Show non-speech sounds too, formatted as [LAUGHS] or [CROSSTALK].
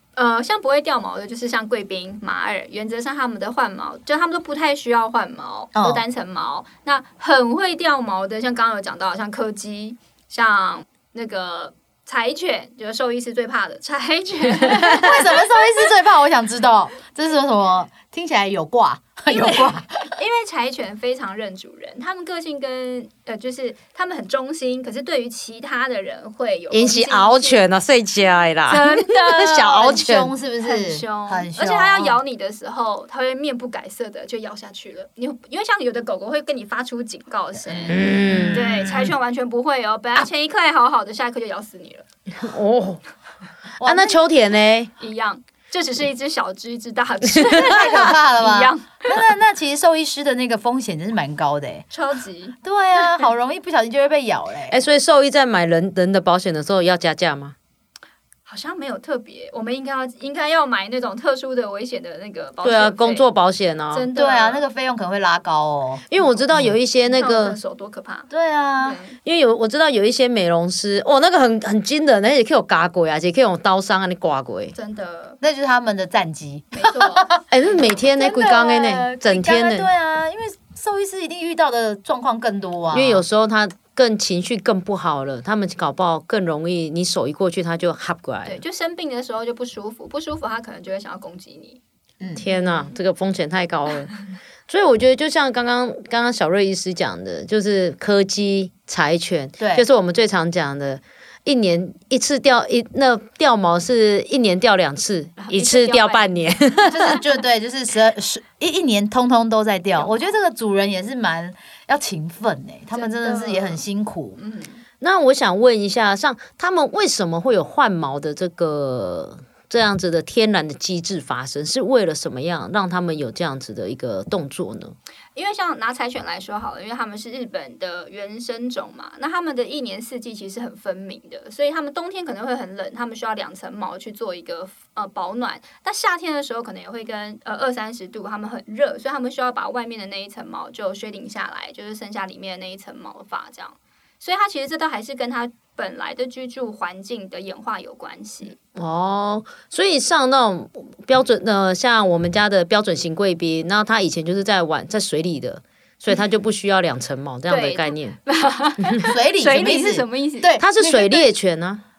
呃，像不会掉毛的，就是像贵宾、马尔，原则上他们的换毛，就他们都不太需要换毛，哦都单层毛。那很会掉毛的，像刚刚有讲到，像柯基，像那个柴犬，就是兽医师最怕的柴 [LAUGHS] 犬，为什么兽医师最怕？我想知道，这是什么？听起来有 [LAUGHS] 挂，有挂，因为柴犬非常认主人，他们个性跟呃，就是他们很忠心，可是对于其他的人会有引起攻击性獒，犬啊，睡起来啦。真的小獒很犬凶是不是？很凶，很凶，而且它要咬你的时候，它会面不改色的就咬下去了。你因为像有的狗狗会跟你发出警告声，嗯对，柴犬完全不会哦，本来前一刻还好好的，下一刻就咬死你了，哦，哇啊，那秋田呢？一样。这只是一只小只，一只大只， [LAUGHS] 太可怕了吧？一样，那那那其实兽医师的那个风险真是蛮高的哎。超级对 [LAUGHS] 啊，好容易不小心就会被咬欸嘞。哎，所以兽医在买人人的保险的时候要加价吗？好像没有特别。我们应该要应该要买那种特殊的危险的那个保险对啊，哦费工作保险啊，真的对啊，那个费用可能会拉高哦。因为我知道有一些那看我的个，手多可怕。对啊，对因为有我知道有一些美容师，哦，那个很很惊人，而且可以有割过啊，也可以有刀伤啊，你刮过。真的那就是他们的战绩。没 [LAUGHS] 错，哎，那每天呢，真鬼刚的的呢，整天对呢，啊，因为兽医师一定遇到的状况更多啊。因为有时候他更情绪更不好了，他们搞不好更容易，你手一过去他就哈过来对，了。就生病的时候就不舒服，不舒服它可能就会想要攻击你。嗯天呐、这个风险太高了。 [LAUGHS] 所以我觉得，就像刚刚刚刚小瑞医师讲的，就是柯基、柴犬，对就是我们最常讲的，一年一次掉一那掉毛是一年掉两次，一啊一次次掉掉半半年。就是就对，就是十二十一一年通通都在掉。有我觉得这个主人也是蛮要勤奋哎、他们真的真的是也很辛苦。嗯， [LAUGHS] 那我想问一下，像他们为什么会有换毛的这个这样子的天然的机制发生？是为了什么样让他们有这样子的一个动作呢？因为像拿柴犬来说好了，因为他们是日本的原生种嘛，那他们的一年四季其实很分明的，所以他们冬天可能会很冷，他们需要两层毛去做一个呃保暖。那夏天的时候可能也会跟呃二三十度，他们很热，所以他们需要把外面的那一层毛就削顶下来，就是剩下里面的那一层毛发这样。所以它其实这都还是跟它本来的居住环境的演化有关系。哦，所以像那种标准呃，像我们家的标准型贵宾，那它以前就是在碗在水里的，所以它就不需要两层毛这样的对概念。水里水里是什什么么意思？意思？，对，它是 [LAUGHS] 水猎犬啊，